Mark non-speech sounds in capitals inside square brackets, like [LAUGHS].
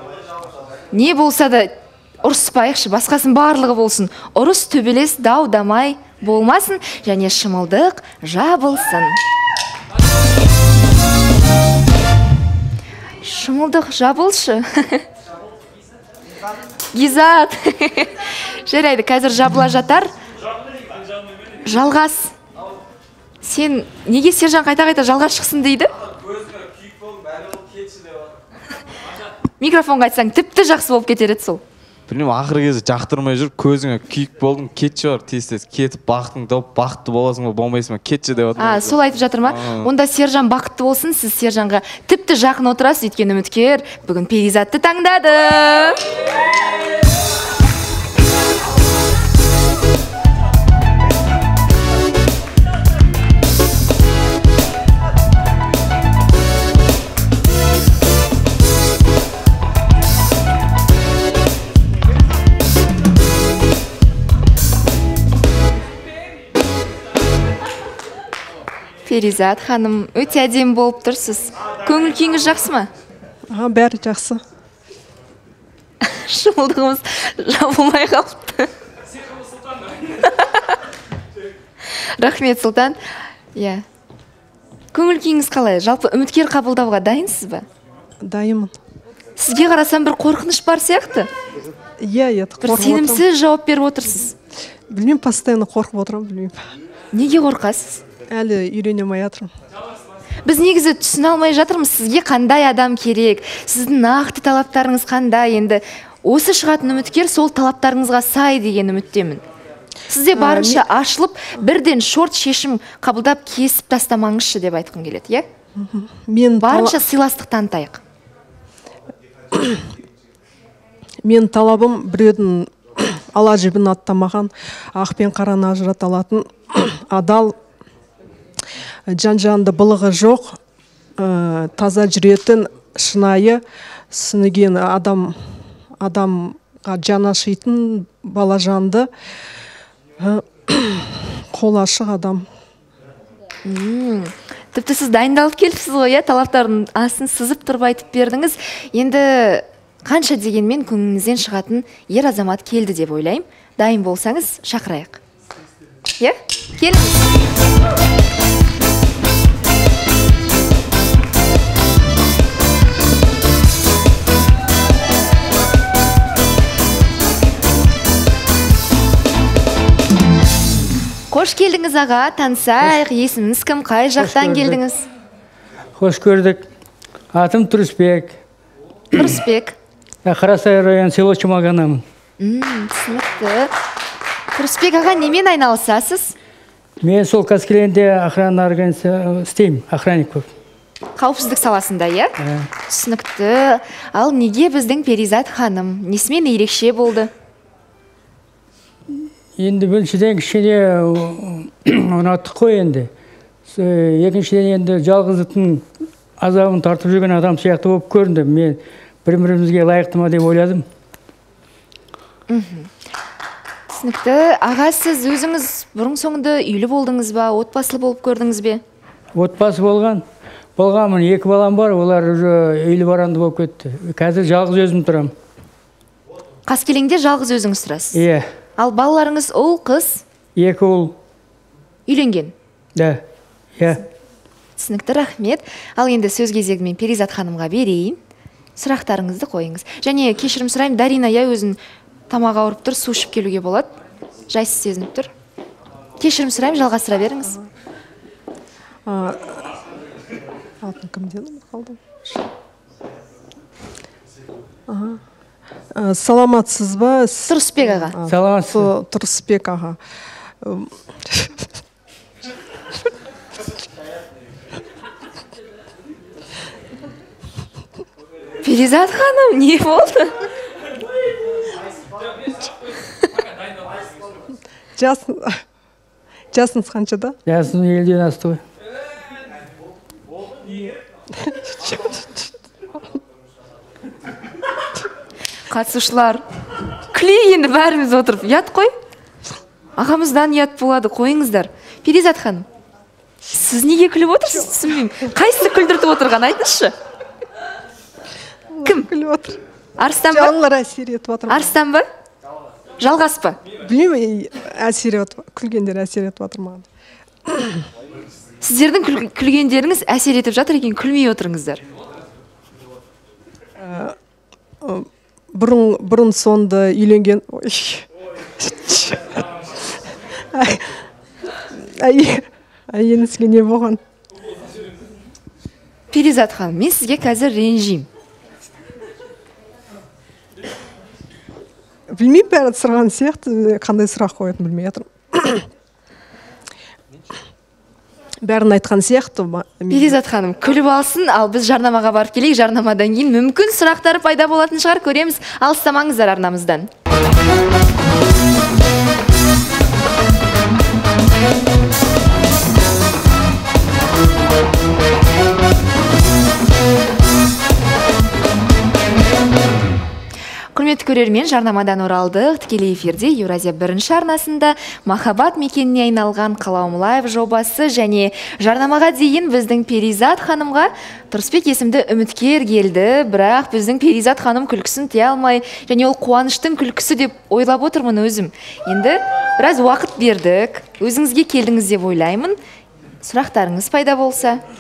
не болса да ұрыспайықшы басқасын барлығы болсын ұрыс төбелес дау дамай болмасын және шымылдық жабылсын шымылдық жабылшы гизат жарайды қазір жабыла жатар жалғас сен неге сержан қайта қайта жалғас шықсын дейді? Микрофонға айтсаң тіпті жақсы болып кетер еді сол. Білмеймін ақырғы кезде жақтырмай жүр көзіңе күйік болдың кетші бар тез тез кетіп бақытың тауып бақытты боласың ба болмайсың ба кетші деп а сол айтып жатыр ма? Онда сержан бақытты болсын сіз сержанға тіпті жақын отырасыз. Өйткені үміткер бүгін перизатты таңдады. Перизат ханым өте әдемі болып тұрсыз. Көңіл күйіңіз жақсы ма? А бәрі жақсы. Шымылдығымыз жабылмай қалыпты. Рахмет сұлтан. Иә. Көңіл күйіңіз қалай? Жалпы үміткер қабылдауға дайынсыз ба? Дайынмын. Сізге қарасам бір қорқыныш бар сияқты. Иә иә бір сенімсіз жауап беріп отырсыз. Білмеймін постоянно қорқып отырамын білмеймін. Неге қорқасыз? Әлі үйрене алмай жатырмын. Біз негізі түсіне алмай жатырмыз сізге қандай адам керек сіздің нақты талаптарыңыз қандай енді. Осы шығатын үміткер сол талаптарыңызға сай деген үміттемін. Сізде барынша ашылып бірден шорт шешім қабылдап кесіп тастамаңызшы деп айтқым келеді иә? Мен барынша сыйластық танытайық. [COUGHS] Мен талабым біреудің [COUGHS] ала жібін аттамаған ақ пен қараны ажырата алатын [COUGHS] адал жан жанды былығы жоқ ә, таза жүретін шынайы түсініген адам адамға жан ашитын балажанды ә, [COUGHS] қолы ашық адам. Тіпті сіз дайындалып келіпсіз ғой иә талаптардың астын сызып тұрып айтып бердіңіз. Енді қанша дегенмен көңіліңізден шығатын ер азамат келді деп ойлаймын. Дайын болсаңыз шақырайық. Иә? Келіңіз. Қош келдіңіз аға танысайық есіміңіз кім? Қай жақтан келдіңіз? Қош көрдік. Атым Тұрысбек. тұрысбек. [COUGHS] Қарасай район село Чумаганамын. Түсінікті. Тұрысбек аға немен айналысасыз? Мен сол Қаскеленде охрана организация істеймін, охранник болып. қауіпсіздік саласында иә? Ә, түсінікті. Ал неге біздің перизат ханым? Несімен ерекше болды? Енді біріншіден кішкене ұнаттық қой енді. Екіншіден енді жалғыздықтың азабын тартып жүрген адам сияқты болып көрінді. Мен бір бірімізге лайықты ма деп ойладым. түсінікті аға сіз өзіңіз бұрын соңды үйлі болдыңыз ба отбасылы болып көрдіңіз бе Отбасы болған. Болғанмын, екі балам бар, олар уже үйлі баранды болып кетті. Қазір жалғыз өзім тұрамын. қаскелеңде жалғыз өзіңіз тұрасыз Иә, ал балаларыңыз ұл қыз? Екі ұл. үйленген? Да, иә. түсінікті рахмет. Ал енді сөз кезегін мен перизат ханымға берейін. Сұрақтарыңызды қойыңыз. Және кешірім сұраймын дарина иә өзін тамағы ауырып тұр су ішіп келуге болады. Жайсыз сезініп тұр. Кешірім сұраймын жалғастыра беріңіз. А, атын кімден қалдым. А, саламатсыз ба? Тұрысбек аға. А, Саламатсыз. Тұ- тұрысбек аға. Перизат ханым не болды? Жас жасыңыз қаншада Жасым елден асты ғой. [LAUGHS] қатысушылар. Күлейік енді бәріміз отырып. Ұят қой. Ағамыздан ұят болады қойыңыздар. Перизат ханым сіз неге күліп отырсыз? Түсінбеймін. Қайсысы күлдіртіп отырған айтыңызшы. Кім? Күліп отыр. Арыстан ба? Жанлар әсер етіп жатыр арыстан ба? Жалғас па? Білмеймін әсер етіп күлгендер әсер етіп жатыр маған. Сіздердің күл- күлгендеріңіз әсер етіп жатыр екен күлмей отырыңыздар. Бұрын бұрын соңды үйленген ой. Әй- әйеліңізге не болған? Перизат ханым мен сізге қазір ренжимін. Білмеймін бәрі сұраған сияқты қандай сұрақ қоятынын білмей жатырмын. Бәрін айтқан сияқты перизат ханым күліп алсын ал біз жарнамаға барып келейік. Жарнамадан кейін мүмкін сұрақтар пайда болатын шығар. Көреміз. Алыстамаңыздар арнамыздан. Құрметті көрермен жарнамадан оралдық. Тікелей эфирде еуразия бірінші арнасында махаббат мекеніне айналған қалауым жобасы және жарнамаға дейін біздің перизат ханымға тұрысбек есімді үміткер келді. Бірақ біздің перизат ханым күлкісін тия алмай және ол қуаныштың күлкісі деп ойлап отырмын өзім. Енді біраз уақыт бердік. Өзіңізге келдіңіз деп ойлаймын. Сұрақтарыңыз пайда болса.